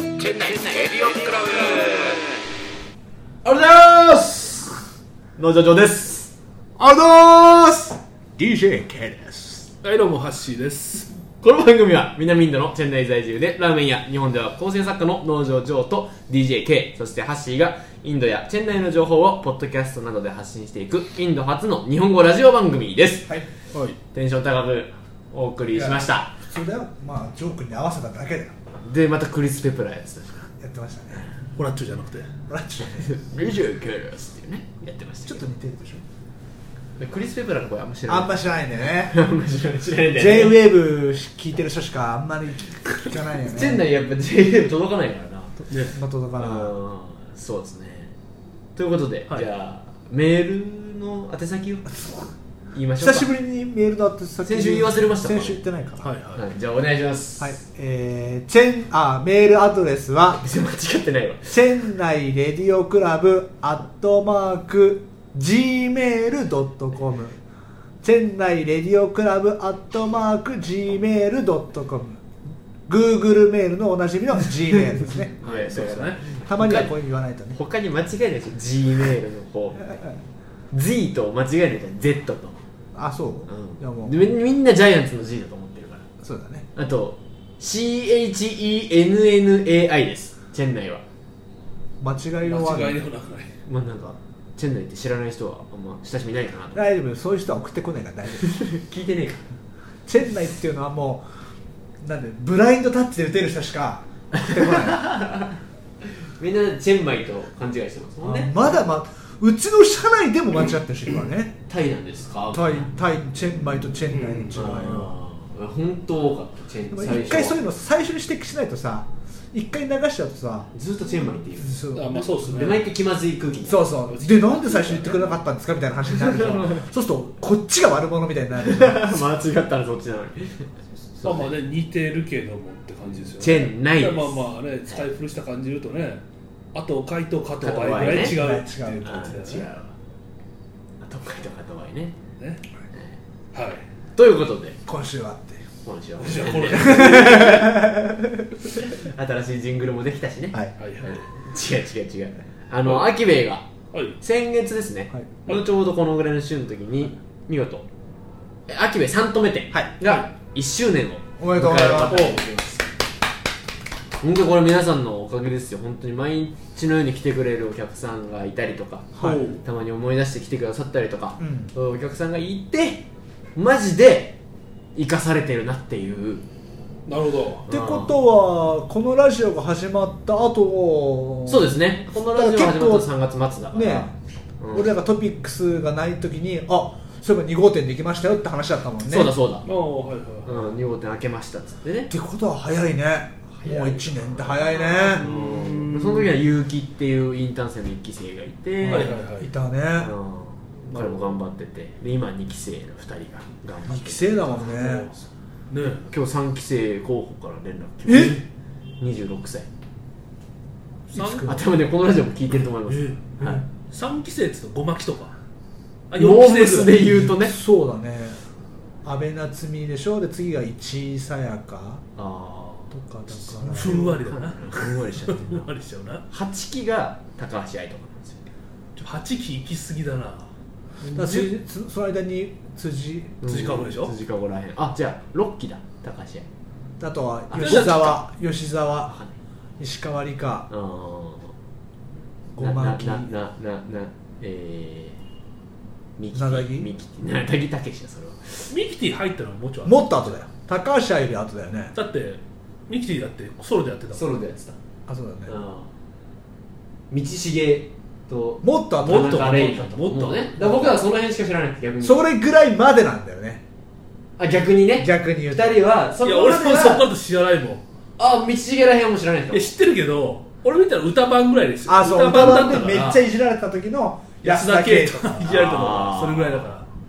ラブありがとうございます農場長ですあどーす !DJK です。はい、どうも、ハッシーです。この番組は南インドのチェンダイ在住でラーメンや日本では構成作家の農場長と DJK そしてハッシーがインドやチェンダイの情報をポッドキャストなどで発信していくインド初の日本語ラジオ番組です、はい。はい。テンション高くお送りしましたそれは、まあ、ジョークに合わせただけだよ。でまたクリス・ペプラーやつやってましたね。ホラッチョじゃなくて。ほら、ちょっとね DJK ですっていうねやってましたちけょっどと似てるでしょ。 でクリス・ペプラーの声あんま知らあなんいま知らないんだ よね。あんま知らない知らないんだよね J-Wave 聞いてる人しかあんまり聞かないよね。チェンダイやっぱ JF 届かないからなね。まあ届かなうんそうですねということで、はいじゃあメールの宛先を言いまい。しょうか久しぶりにメールだって先先週言い忘れました先週言ってないから。。はいいははい、じゃあお願いします、はい、えー、チェン、あ、メールアドレスは、別に間違ってないわチェンナイレディオクラブアットマーク Gmail.com チェンナイレディオクラブアットマーク Gmail.com Google メールのおなじみの Gmail ですね い。はい、そうですね。たまにはこういうふうに言わないとね他に間違いないでしょ G メールの方 Z と間違いないじゃん Z と、あそううん、いやもうでみみんなジャイアンツの G だと思ってるかそうだねらあと CHENNAI ですチェンナイは間違いのは間違いでもなくない。まあなんかチェンナイって知らない人はあんま親しみないかなと大丈夫そういう人は送ってこないから大丈夫 聞いてねえかチェンナイっていうのはもうなんでブラインドタッチで打てる人しか送ってこないみんなチェンマイと勘違いしてますもんあねまだまうちの社内でも間違ってる人いるからねタイなんですかタイタイチェンマイとチェンナイの違いあはー本当多かったチェンでも最初一回そういうの最初に指摘しないとさ一回流しちゃうとさずっとチェンマイって言うそうあまあ、そうですで毎ね。回気まずい空気にそうそうでなんで最初に言ってくれなかったんですかみたいな話にな るじゃんそうするとこっちが悪者みたいになるじゃん間違ったらそっちなのにまあまあね、似てるけどもって感じですよね。チェンないですまあまあね、使い古した感じるとね、あと、回答加藤加藤愛ぐ愛らいね違う。違う違う。あー違うね。わ都会とかとはいねはい。ということで今週はっていう今週はじゃあ、これ。はい新しいジングルもできたしね、はいはい。違う違う違うあのアキベイがはい。先月ですね、はいのちょうどこのぐらいの週の時に見事えアキベイ3止め店はいが1周年をおめでとうございま迎えるすことになります本当にこれ皆さんのおかげですよ本当に毎日のように来てくれるお客さんがいたりとか、はいほうたまに思い出して来てくださったりとか、うんそういうお客さんがいてマジで生かされてるなっていうなるほど。ってことはこのラジオが始まった後そうですねこのラジオ始まったの3月末だからねうん俺らがトピックスがない時にあそういえば2号店できましたよって話だったもんねそうだそうだあ、あ、はいはうん、2号店開けましたっつってねってことは早いねもう1年って早いねうんその時は結城っていうインターン生の1期生がいて、い。はいはいはいい。たねうん彼も頑張っててで今2期生の2人が頑張っ2て期て生だもんねね今日3期生候補から連絡来ましえた26歳三あ多分ねこのラジオも聞いてると思います、えはい、三期生って言うと、ごまきとか。あノームスで言うとねそうだね安倍夏実でしょで次が市井さやかあとかだからふんわりだな。あふんわりしちゃっふてんわりしちゃうな。 8期が高橋愛とかなんですよちょ八期行き過ぎだな。だからつつその間に辻辻かごでしょ辻かごらへんあじゃあ6期だ高橋愛あとはあ吉じ沢吉わ沢かんない石川理香うんごまきなななななえーみきなだぎみきなだぎたけしだそれはミキティ入ったのはもうちょい後もっと後だよ高橋愛より後だよねだってミキティだってソロでやってたもんソロでやってたあそうだよねうん道重ともっと後もっと田中玲香ともっともうねだから僕らはその辺しか知らない逆にそれぐらいまでなんだよねあ逆にね逆に言二うと人はそいやこま俺でもそはこまで知らないもんあ道重らへんも知らないいや人知ってるけど俺見たら歌版ぐらいですよあそう歌歌番版だっでたかめっらちゃいじられた時の安安田田圭圭ととかかいじられたのあはーそれぐらいだからは